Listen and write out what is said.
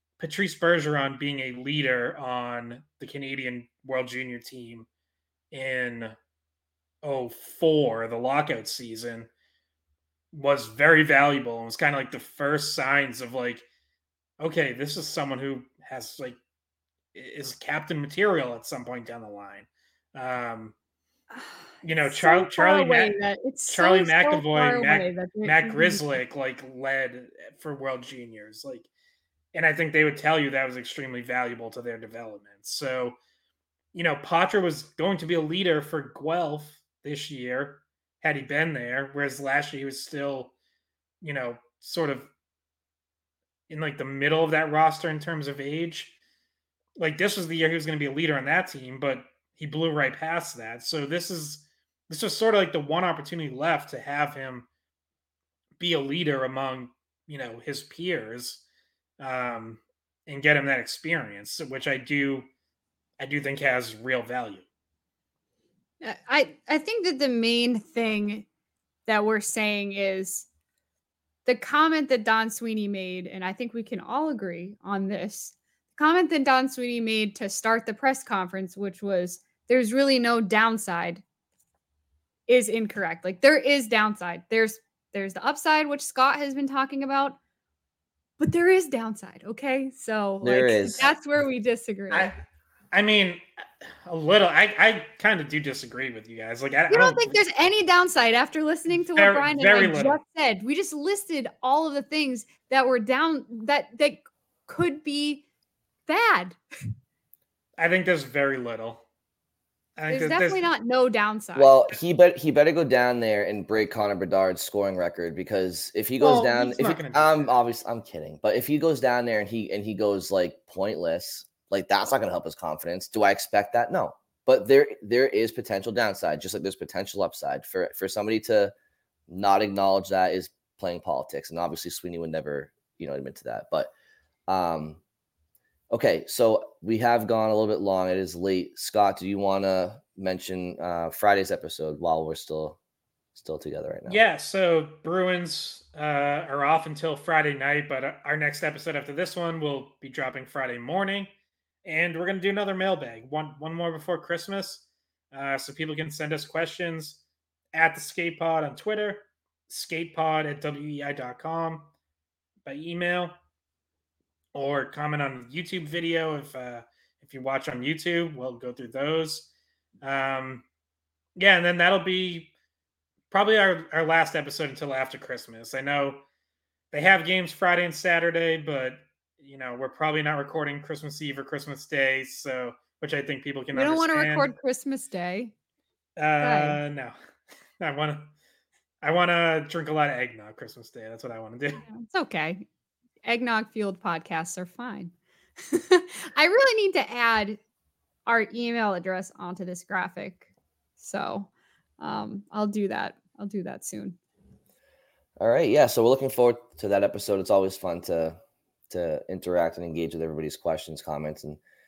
Patrice Bergeron being a leader on the Canadian World Junior team in 04, the lockout season, was very valuable and was kind of like the first signs of like, okay, this is someone who has like is captain material at some point down the line. Um, you know, so Char- Charlie away Mac- it's Charlie so, so McAvoy, away Mac, Mac Grzelcyk like led for World Juniors, like, and I think they would tell you that was extremely valuable to their development. So, you know, Poitras was going to be a leader for Guelph this year had he been there, whereas last year he was still, you know, sort of in like the middle of that roster in terms of age. Like this was the year he was going to be a leader on that team, but he blew right past that. So this is this was sort of like the one opportunity left to have him be a leader among you know his peers um, and get him that experience, which I do I do think has real value. I- I I think that the main thing that we're saying is the comment that Don Sweeney made, and I think we can all agree on this comment that Don Sweeney made to start the press conference, which was there's really no downside, is incorrect. Like there is downside. There's there's the upside, which Scott has been talking about, but there is downside. Okay, so There like, is. That's where we disagree. I, I mean, a little. I, I kind of do disagree with you guys. Like, I, You I don't think there's any downside after listening to what Very- Brian and very I just said? We just listed all of the things that were down that that could be bad. I think there's very little. I There's that definitely not no downside. Well, he bet he better go down there and break Connor Bedard's scoring record because if he goes Well, down, if he, gonna do I'm obviously I'm kidding, but if he goes down there and he and he goes like pointless, like that's not going to help his confidence. Do I expect that? No, but there there is potential downside, just like there's potential upside for for somebody to not acknowledge that is playing politics, and obviously Sweeney would never you know admit to that, but um. Okay, so we have gone a little bit long. It is late. Scott, do you want to mention uh, Friday's episode while we're still still together right now? Yeah, so Bruins uh, are off until Friday night, but uh, our next episode after this one will be dropping Friday morning, and we're gonna do another mailbag, one one more before Christmas, uh, so people can send us questions at the Skate Pod on Twitter, skatepod at weei.com by email, or comment on the YouTube video if uh, if you watch on YouTube. We'll go through those. Um, yeah, and then that'll be probably our, our last episode until after Christmas. I know they have games Friday and Saturday, but you know we're probably not recording Christmas Eve or Christmas Day, so which I think people can. we don't want to record Christmas Day. Uh, no, I want to. I want to drink a lot of eggnog Christmas Day. That's what I want to do. Yeah, it's okay. Eggnog fueled podcasts are fine. I really need to add our email address onto this graphic. So um, I'll do that. I'll do that soon. All right. Yeah. So we're looking forward to that episode. It's always fun to to interact and engage with everybody's questions, comments, and